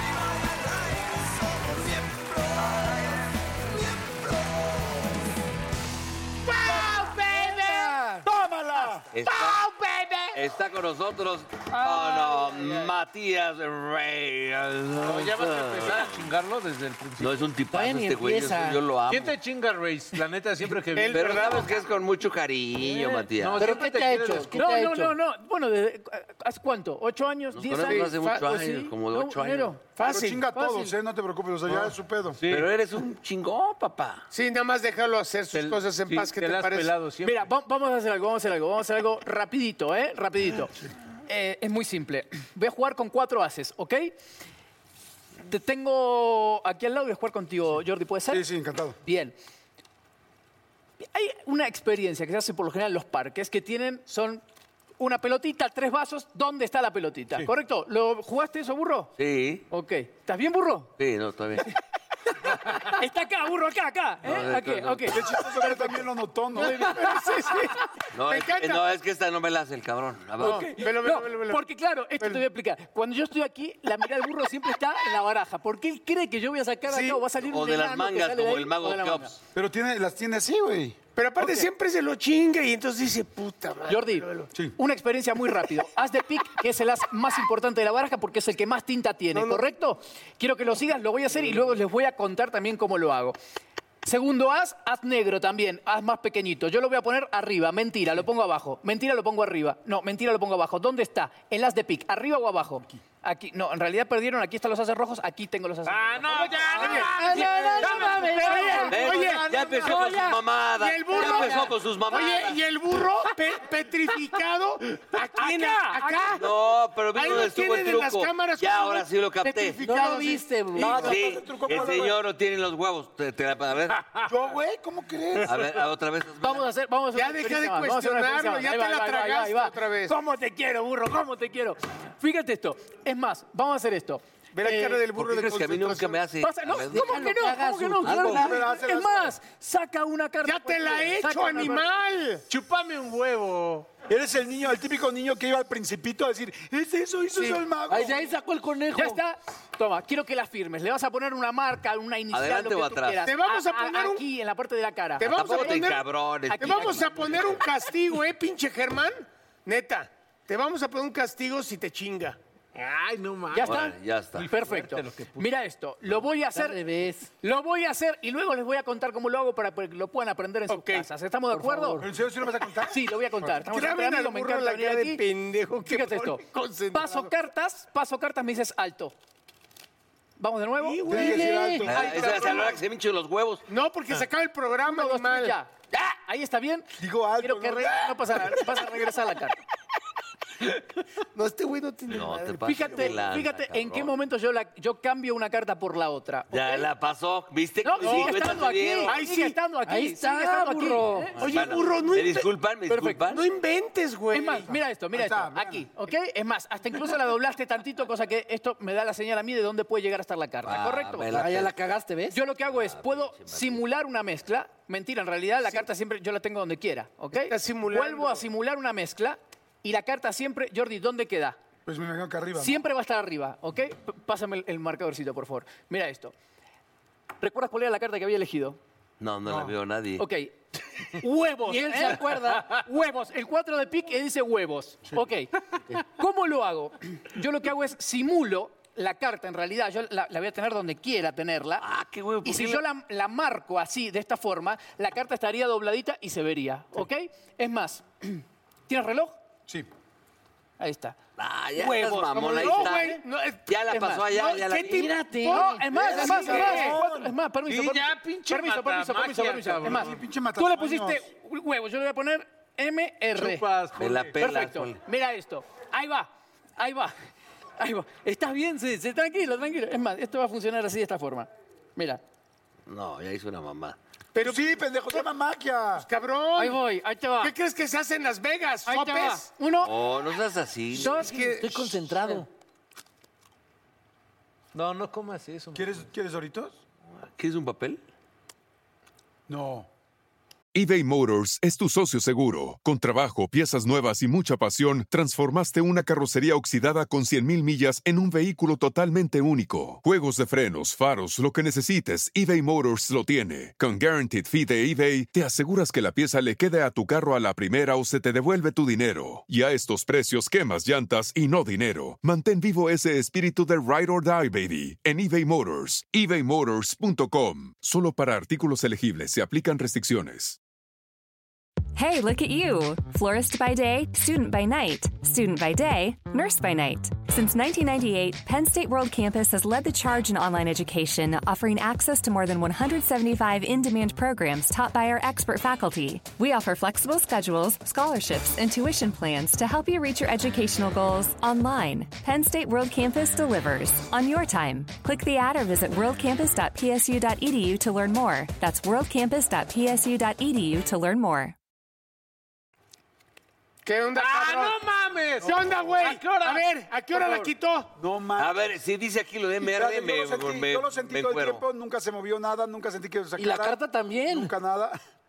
¡Tómala! Está, está con nosotros. Oh, no, Matías Reyes. ¿Ya vas a empezar a chingarlo desde el principio? No, es un tipazo Todavía ni este güey. Yo, empieza. yo lo amo. ¿Quién te chinga, Reis? La neta, siempre que... Él, Pero ¿verdad? sabes que es con mucho cariño, Matías. No, ¿Pero siempre qué te ha quiere hecho? des- ¿Qué No, te ha no, hecho? no, no. Bueno, desde- ¿hace cuánto? ¿Ocho años? Nos ¿Diez conocemos años? hace muchos Fa- pues años, sí. como de No, ocho enero. años. Pero Fácil. chinga a todos, fácil. ¿eh? No te preocupes, o sea, ya es su pedo. Sí. Pero eres un chingón, papá. Sí, nada más déjalo hacer sus Te- cosas en sí, paz, ¿qué te, la has parece? pelado siempre. Mira, va- vamos a hacer algo, vamos a hacer algo, vamos a hacer algo rapidito, ¿eh? Rapidito. Eh, es muy simple. Voy a jugar con cuatro haces, ¿ok? Te tengo aquí al lado y voy a jugar contigo, Jordi, ¿puede ser? Sí, sí, encantado. Bien. Hay una experiencia que se hace por lo general en los parques que tienen, son una pelotita, tres vasos, ¿dónde está la pelotita? ¿Correcto? ¿Lo jugaste eso, burro? Sí, Ok. ¿Estás bien, burro? sí, no, está bien. Está acá, burro, acá, acá. ¿eh? No, de- Ok, no. ok. Qué chistoso que también lo notó, ¿no? Sí, sí. No, Me es, encanta. no, es que esta no me la hace el cabrón. A ver. Velo, velo, No, velo, velo. porque claro, esto te voy a explicar. Cuando yo estoy aquí, la mirada del burro siempre está en la baraja, porque él cree que yo voy a sacar Sí, acá o va a salir O un de las enano que mangas, sale de como ahí, el mago o de la manga. Keops. Pero tiene, las tiene así, güey. Pero aparte siempre se lo chinga y entonces dice, puta madre. Jordi, una experiencia muy rápido. Haz de pick, que es el as más importante de la baraja porque es el que más tinta tiene, ¿correcto? Quiero que lo sigas, lo voy a hacer y luego les voy a contar también cómo lo hago. Segundo as, haz negro también, haz más pequeñito. Yo lo voy a poner arriba, mentira, lo pongo abajo. Mentira, lo pongo arriba. No, mentira, lo pongo abajo. ¿Dónde está? El as de pick, arriba o abajo. Aquí. No, en realidad perdieron, aquí están los haces rojos, aquí tengo los haces Ah, negros. no, ya, Ah, no, no, no, mames, ¿Ves? oye, ya empezó con sus mamadas. Y el burro. Ya empezó con sus mamadas. Oye, y el burro pe- petrificado aquí en Acá, acá. acá. No, pero vi Ahí dónde lo estuvo el tienen en las truco. cámaras, Ya, ¿cómo ahora no? sí lo capté. Petrificado, No lo sí. viste, bro. Sí, el señor no tiene los huevos. Te, te la, a ver, Yo, güey, ¿cómo crees? a ver, a otra vez. Vamos a hacer, vamos a hacer Ya una deja experiencia de más, vamos a hacer una cuestionarlo, experiencia ya más. Ahí te la va, ahí va, ahí va, ahí tragaste va. otra vez. ¿Cómo te quiero, burro? ¿Cómo te quiero? Fíjate esto. Es más, vamos a hacer esto. Ve la Eh, cara del ¿por burro qué de crees que a mí nunca concentración. me hace- Pasa- no, a ver, ¿Cómo déjalo que no? que haga ¿Cómo que su no? algo. Claro. Pero hazela, Es más, saca una carta. ¡Ya te la he cualquiera. hecho, Saca una carta. animal! Chupame un huevo. Eres el niño, el típico niño que iba al principito a decir, es eso, hizo eso el mago. Ahí, de ahí sacó el conejo. Ya está. Toma, quiero que la firmes. Le vas a poner una marca, una inicial, Adelante lo que o tú atrás. quieras. Te vamos a poner un- Aquí, en la parte de la cara. Te vamos a Tampoco te poner, encabrones. te Aquí, vamos aquí. a poner un castigo, ¿eh, pinche Germán? Neta, te vamos a poner un castigo si te chinga. Ay, no mames. Ya está. Órale, ya está. Perfecto. Mira esto. Lo voy a Está hacer. al revés. Lo voy a hacer y luego les voy a contar cómo lo hago para que lo puedan aprender en Ok. sus casas. ¿Estamos de acuerdo? ¿En serio sí lo vas a contar? Sí, lo voy a contar. Estamos Graben entre al amigos, me burro encanta la venir cara de aquí. pendejo que Fíjate pone esto. concentrado. Paso cartas, paso cartas, me dices alto. Vamos de nuevo. Sí, güey. Tienes que decir alto. Ah, Esa es la hora que se me hinchen los huevos. No, porque se acaba el programa, Uno, dos, tres, animal. ya. ¡Ah! Ahí está bien. Digo alto, Quiero que ¿no? re- no pasa nada. Vas a regresar la carta. No, este güey no tiene No, te madre. pases de Fíjate, lanza, fíjate en qué cabrón. momento yo, la- yo cambio una carta por la otra. Ya la pasó. ¿Viste? No, Sí, sigue cuéntate estando aquí. dinero. Ahí sigue sí. estando aquí. Ahí sigue está, estando aquí, burro. ¿eh? Oye, Bueno, burro, no Me inve- disculpan, me Perfecto. disculpan. No inventes, güey. Es más, mira esto, mira Ahí está, esto. mira. Aquí, ¿ok? Es más, hasta incluso la doblaste tantito, cosa que esto me da la señal a mí de dónde puede llegar a estar la carta, Ah, ¿correcto? me Ah, ya Pues la cagaste, ¿ves? Yo lo que hago es, puedo simular una mezcla. Mentira, en realidad la carta siempre yo la tengo donde quiera, ¿ok? Está simulando. Vuelvo a simular una mezcla y la carta siempre, Jordi, ¿dónde queda? Pues me imagino que arriba. ¿no? Siempre va a estar arriba, ¿ok? P- Pásame el, el marcadorcito, por favor. Mira esto. ¿Recuerdas cuál era la carta que había elegido? No, no la veo nadie. Ok. Huevos. Y él se acuerda. Huevos. El 4 de pique dice huevos. Ok. ¿Cómo lo hago? Yo lo que hago es simulo la carta, en realidad. Yo la, la voy a tener donde quiera tenerla. Ah, qué huevo, ¿por Y si qué yo la- la, la marco así, de esta forma, la carta estaría dobladita y se vería. ¿Ok? Es más, ¿tienes reloj? Sí. Ahí está. Ah, ya Huevos, estás mamón, como ahí no, está. güey, no, es- ya la es pasó más, allá, no, ya la... ¿qué te Mírate. No, es más, es más, es más. cabrón. cuatro- Es más, permiso. Sí, permiso. ya, pinche permiso, permiso, permiso, matamagia, permiso. Es cabrón. más, Sí, pinche tú le matamaños. pusiste huevo, yo le voy a poner MR. Chupas, Me la Jorge. pelas. Perfecto. Jorge. Mira esto. Ahí va. Ahí va. Ahí va. ¿Estás bien? Sí, sí, tranquilo, tranquilo. Es más, esto va a funcionar así de esta forma. Mira. No, ya hizo una mamá. Pero sí, pendejo, se llama magia. Cabrón. Ahí voy, ahí te va. ¿Qué crees que se hace en Las Vegas? Ahí te va. ¿Sopes? eh, Uno, Oh, no seas así. dos, Estoy concentrado. No, no comas eso. ¿Quieres, ¿Quieres doritos? ¿Quieres un papel? No. eBay Motors es tu socio seguro. Con trabajo, piezas nuevas y mucha pasión, transformaste una carrocería oxidada con 100.000 millas en un vehículo totalmente único. Juegos de frenos, faros, lo que necesites, eBay Motors lo tiene. Con Guaranteed Fee de eBay, te aseguras que la pieza le quede a tu carro a la primera o se te devuelve tu dinero. Y a estos precios, quemas llantas y no dinero. Mantén vivo ese espíritu de Ride or Die, baby, en eBay Motors. ebaymotors.com. Solo para artículos elegibles se aplican restricciones. Hey, look at you! Florist by day, student by night, student by day, nurse by night. Since 1998, Penn State World Campus has led the charge in online education, offering access to more than 175 in demand programs taught by our expert faculty. We offer flexible schedules, scholarships, and tuition plans to help you reach your educational goals online. Penn State World Campus delivers on your time. Click the ad or visit worldcampus.psu.edu E to learn more. That's worldcampus.psu.edu E to learn more. ¿Qué onda, ¡Ah, cabrón? no mames! ¿Qué onda, güey? ¿A qué hora? A ver, ¿a qué hora la quitó? No mames. A ver, si dice aquí lo de Espérate, MR, me, yo lo sentí, me- yo lo sentí me todo encuero. el tiempo, nunca se movió nada, nunca sentí que lo Y la sacara, carta también. Nunca nada.